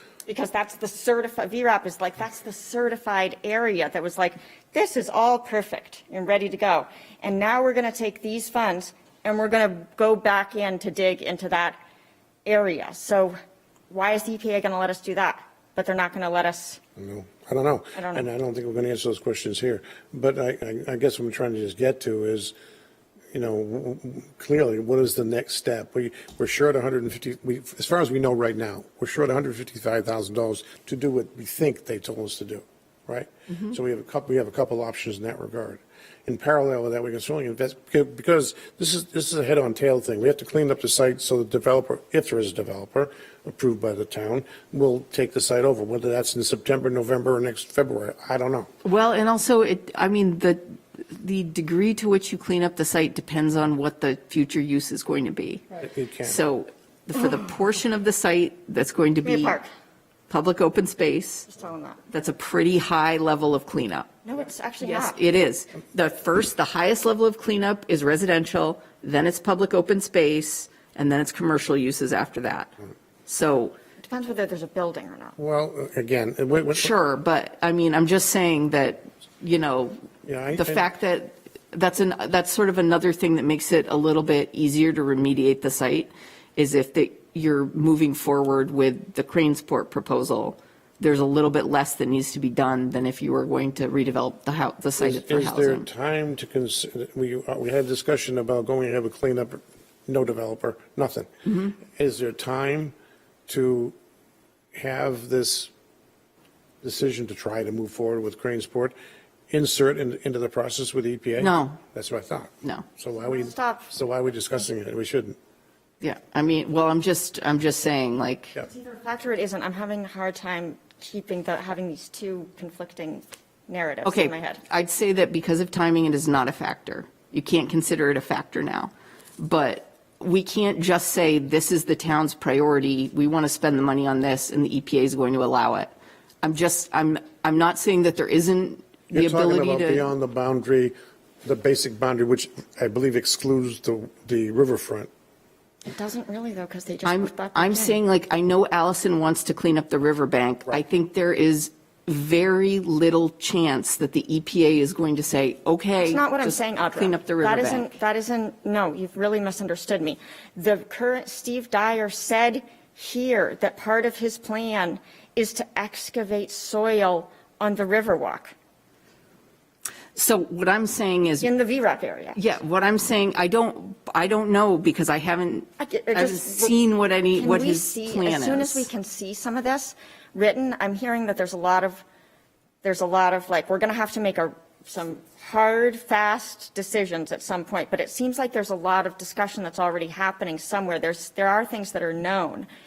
Because that's the certified, VRAP is like, that's the certified area that was like, this is all perfect and ready to go. And now we're going to take these funds and we're going to go back in to dig into that area. So why is the E EPA going to let us do that? But they're not going to let us, No, I don't know. I don't know. And I don't think we're going to answer those questions here. But I, I- I guess what I'm trying to just get to is, you know, w- w- clearly, what is the next step? We, we're short 150, we, as far as we know right now, we're short $155,000 to do what we think they told us to do, right? Mm-hmm. So we have a couple, we have a couple options in that regard. In parallel with that, we can certainly invest, becau- because this is, this is a head-on tail thing. We have to clean up the site so the developer, if there is a developer approved by the town, will take the site over, whether that's in September, November, or next February, I don't know. Well, and also it, I mean, the, the degree to which you clean up the site depends on what the future use is going to be. It can. So for the portion of the site that's going to Give me a be park. public open space, just tell them that. that's a pretty high level of cleanup. No, it's actually Yes, not. it is. The first, the highest level of cleanup is residential, then it's public open space, and then it's commercial uses after that. So, Depends whether there's a building or not. Well, again, and wait, wait- sure, but I mean, I'm just saying that, you know, Yeah, I- the I- fact that, that's an, that's sort of another thing that makes it a little bit easier to remediate the site, is if the, you're moving forward with the Cranesport proposal, there's a little bit less that needs to be done than if you were going to redevelop the house, the Is site for is there housing. time to consider, we, uh, we had discussion about going and have a cleanup, no developer, nothing. Mm-hmm. Is there time to have this decision to try to move forward with Cranesport insert in- into the process with EPA? No. That's what I thought. No. So why are we, Stop. so why are we discussing it? We shouldn't. Yeah, I mean, well, I'm just, I'm just saying, like, Yeah. It's either a fact or it isn't. I'm having a hard time keeping the, having these two conflicting narratives in my okay, head. I'd say that because of timing, it is not a factor. You can't consider it a factor now. But we can't just say, this is the town's priority, we want to spend the money on this, and the EPA is going to allow it. I'm just, I'm, I'm not saying that there isn't the You're talking ability about to, beyond the boundary, the basic boundary, which I believe excludes the, the riverfront. It doesn't really though, because they just. I'm, put that I'm in. saying, like, I know Allison wants to clean up the riverbank. I think there is very little chance that the EPA is going to say, okay. It's not what I'm just saying, Audra. Clean up the That riverbank. isn't, that isn't, no, you've really misunderstood me. The current, Steve Dyer said here that part of his plan is to excavate soil on the Riverwalk So what I'm saying is, in the VRAP area. yeah, what I'm saying, I don't, I don't know because I haven't, I I get- I haven't just- seen what any, Can what we his see- plan As soon as we is. can see some of this written, I'm hearing that there's a lot of, there's a lot of, like, we're going to have to make a, some hard, fast decisions at some point, but it seems like there's a lot of discussion that's already happening somewhere. There's, there are things that are known.